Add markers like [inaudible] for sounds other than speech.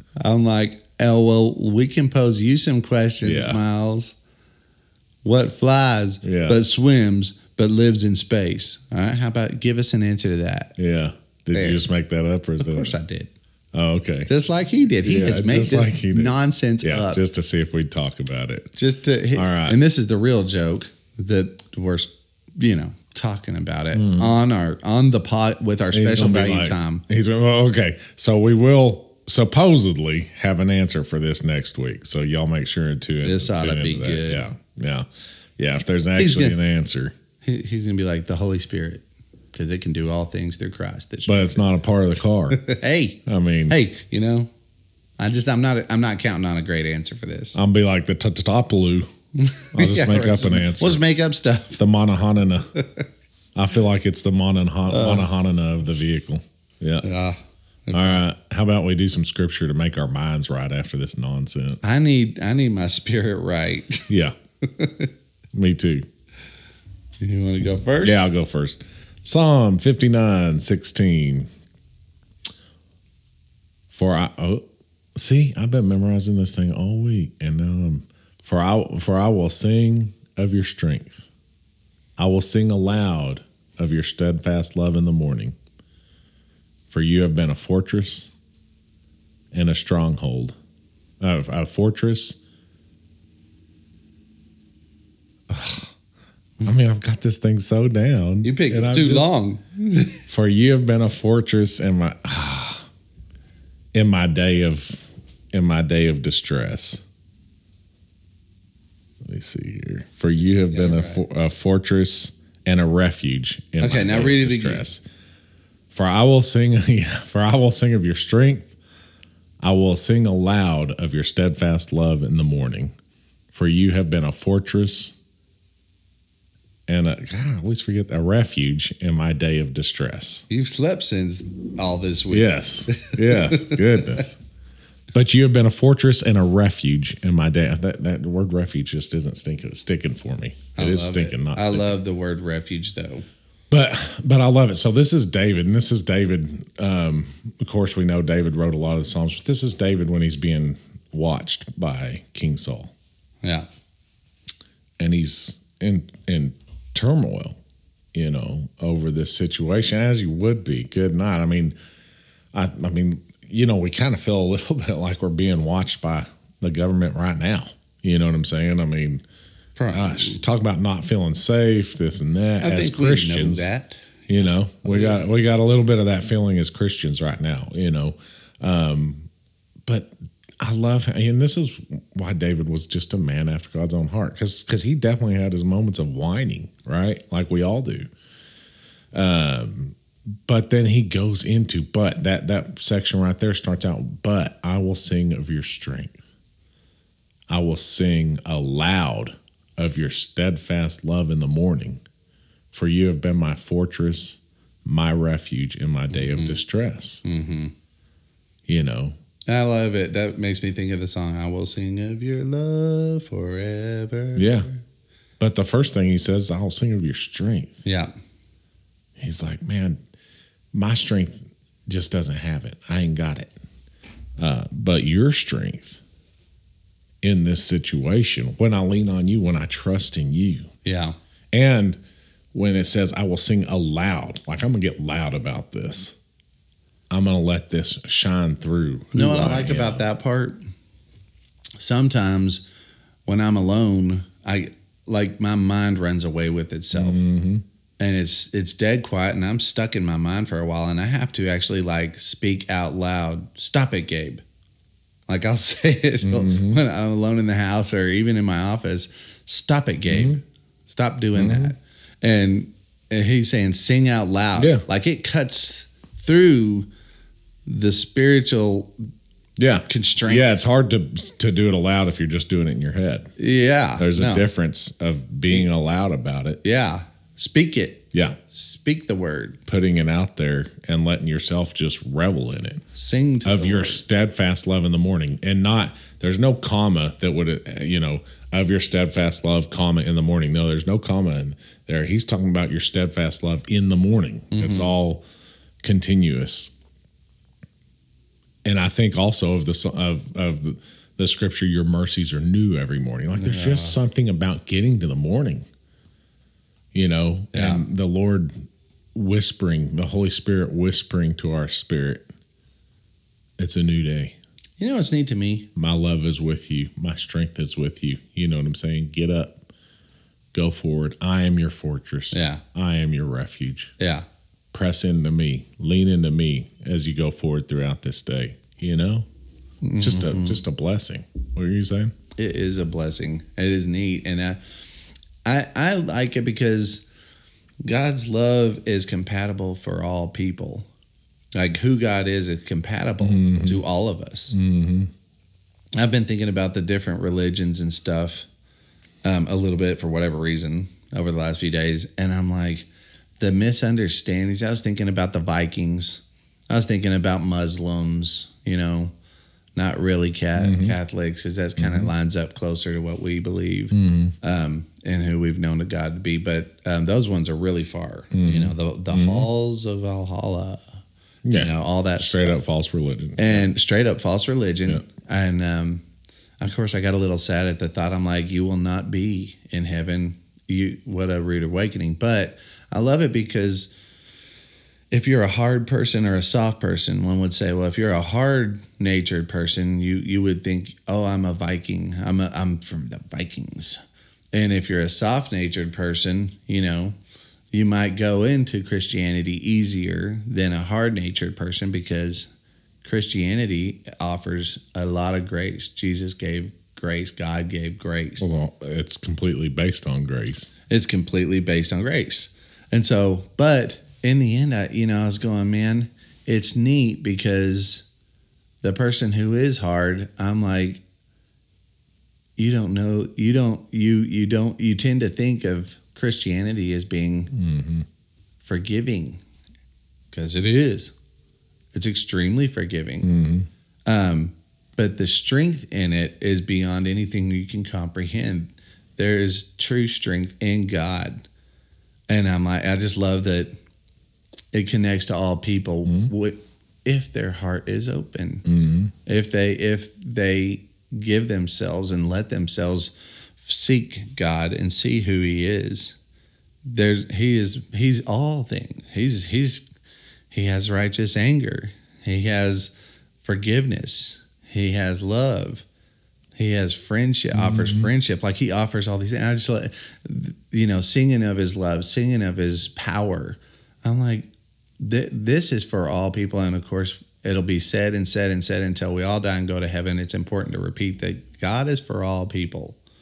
[laughs] I'm like, oh well, we can pose you some questions, Yeah. Miles. What flies Yeah. but swims but lives in space? All right, how about give us an answer to that? Yeah, did There. you just make that up or is Of course, it? I did. Oh, okay. Just like he did, he Yeah, has made just this like he did. nonsense yeah, up just to see if we'd talk about it. just to hit. All right. And this is the real joke that we're, you know, talking about it on our on the pot with our Hmm. He's special gonna be value like- time. He's gonna- well, okay. So we will supposedly have an answer for this next week. So y'all make sure to This ought to tune into be that. good. Yeah, yeah, yeah. If there's actually gonna- an answer, He, he's gonna be like the Holy Spirit because it can do all things through Christ. That but it's not a part of the car. hey, I mean, hey, you know, I just I'm not I'm not counting on a great answer for this. I'll be like the Tatapaloo. I'll just [laughs] Yeah, make right. up an answer. Let's make up stuff. the Monahanana. I feel like it's the Monahan- Monahanana of the vehicle. [laughs] Yeah. Uh, All right. How about we do some scripture to make our minds right after this nonsense? I need I need my spirit right. Yeah. Me too. [laughs] You want to go first? Yeah, I'll go first. Psalm 59 16. For I oh see, I've been memorizing this thing all week. And um for I for I will sing of your strength. I will sing aloud of your steadfast love in the morning. For you have been a fortress and a stronghold. Uh, a fortress. [sighs] Ugh. I mean, I've got this thing so down. You picked and it I'm too just- long. for you have been a fortress in my [sighs] ah, in my day of in my day of distress. Let me see here. For you have been a, for, a fortress and a refuge. In Okay, my now day of read it distress. For I will sing, [laughs] yeah, for I will sing of your strength. I will sing aloud of your steadfast love in the morning. For you have been a fortress and a, God, I always forget a refuge in my day of distress. You've slept since all this week. Yes, [laughs] yes, goodness. But you have been a fortress and a refuge in my day. That, that word refuge just isn't stinking, it's sticking for me. I It is love stinking, not I stinking. love the word refuge though. But but I love it. So this is David, and this is David. Um, of course, we know David wrote a lot of the psalms, but this is David when he's being watched by King Saul, Yeah. and he's in in turmoil, you know, over this situation, as you would be. Good night. I mean, I I mean, you know, we kind of feel a little [laughs] bit like we're being watched by the government right now. You know what I'm saying? I mean, Probably. gosh, talk about not feeling safe, this and that. I as think Christians, we know that. you know, we got we got a little bit of that feeling as Christians right now. You know, um, but I love, and this is why David was just a man after God's own heart, because because he definitely had his moments of whining, right? Like we all do. Um, but then he goes into but that that section right there starts out. But I will sing of your strength. I will sing aloud of your steadfast love in the morning for you have been my fortress, my refuge in my day of distress. Mm-hmm. You know, I love it. That makes me think of the song I will sing of your love forever. yeah. But the first thing he says, I'll sing of your strength. Yeah. He's like, man, my strength just doesn't have it. I ain't got it. Uh, but your strength in this situation, when I lean on you, when I trust in you, Yeah. and when it says, I will sing aloud, like I'm going to get loud about this. I'm going to let this shine through. You know what I who like am. about that part? Sometimes when I'm alone, I like my mind runs away with itself. Mm-hmm. And it's it's dead quiet and I'm stuck in my mind for a while and I have to actually like speak out loud, stop it, Gabe. Like I'll [laughs] say it Mm-hmm. when I'm alone in the house or even in my office, stop it, Gabe. Mm-hmm. Stop doing that. And and he's saying sing out loud. Yeah. Like it cuts through the spiritual Yeah. constraint. Yeah, it's hard to to do it aloud if you're just doing it in your head. Yeah. There's a no. difference of being aloud about it. Yeah. Speak it. Yeah, Speak the word. putting it out there and letting yourself just revel in it Sing to of the your Lord. steadfast love in the morning and not there's no comma that would uh, you know of your steadfast love comma in the morning. No, there's no comma in there. He's talking about your steadfast love in the morning. Mm-hmm. It's all continuous. and I think also of the of of the, the scripture, your mercies are new every morning. Like there's just something about getting to the morning, you know, and the Lord whispering, the Holy Spirit whispering to our spirit, "It's a new day. You know what's neat to me? My love is with you. My strength is with you." You know what I'm saying? Get up, go forward. I am your fortress. Yeah. I am your refuge Yeah. press into me, lean into me as you go forward throughout this day. You know, just a Mm-hmm. just a blessing. What are you saying? It is a blessing. It is neat. And I I I like it because God's love is compatible for all people. Like who God is is compatible to all of us. Mm-hmm. I've been thinking about the different religions and stuff um, a little bit for whatever reason over the last few days. And I'm like, the misunderstandings. I was thinking about the Vikings. I was thinking about Muslims, you know, not really cat Mm-hmm. Catholics, because that kind of lines up closer to what we believe Mm-hmm. um, and who we've known to God to be. But um, those ones are really far. Mm-hmm. You know, the the halls of Valhalla. Yeah. You know, all that Straight stuff up false religion. and straight up false religion. And um, of course, I got a little sad at the thought. I'm like, you will not be in heaven. You what a rude awakening. But I love it because if you're a hard person or a soft person, one would say, well, if you're a hard natured person, you you would think, oh, I'm a Viking. I'm a, I'm from the Vikings. And if you're a soft natured person, you know, you might go into Christianity easier than a hard natured person because Christianity offers a lot of grace. Jesus gave grace, God gave grace. Well, it's completely based on grace. It's completely based on grace. And so, but in the end, I, you know, I was going, man, it's neat because the person who is hard, I'm like, you don't know, you don't, you, you don't, you tend to think of Christianity as being Mm-hmm. forgiving because it is. It's extremely forgiving. Mm-hmm. Um, but the strength in it is beyond anything you can comprehend. There is true strength in God. And I'm like, I just love that it connects to all people wi- if their heart is open. Mm-hmm. If they if they give themselves and let themselves seek God and see who he is. There's he is he's all things. He's he's he has righteous anger. He has forgiveness. He has love. He has friendship, offers friendship. Like he offers all these things. I just, like, th- you know, singing of his love, singing of his power. I'm like, th- this is for all people. And of course, it'll be said and said and said until we all die and go to heaven. It's important to repeat that God is for all people.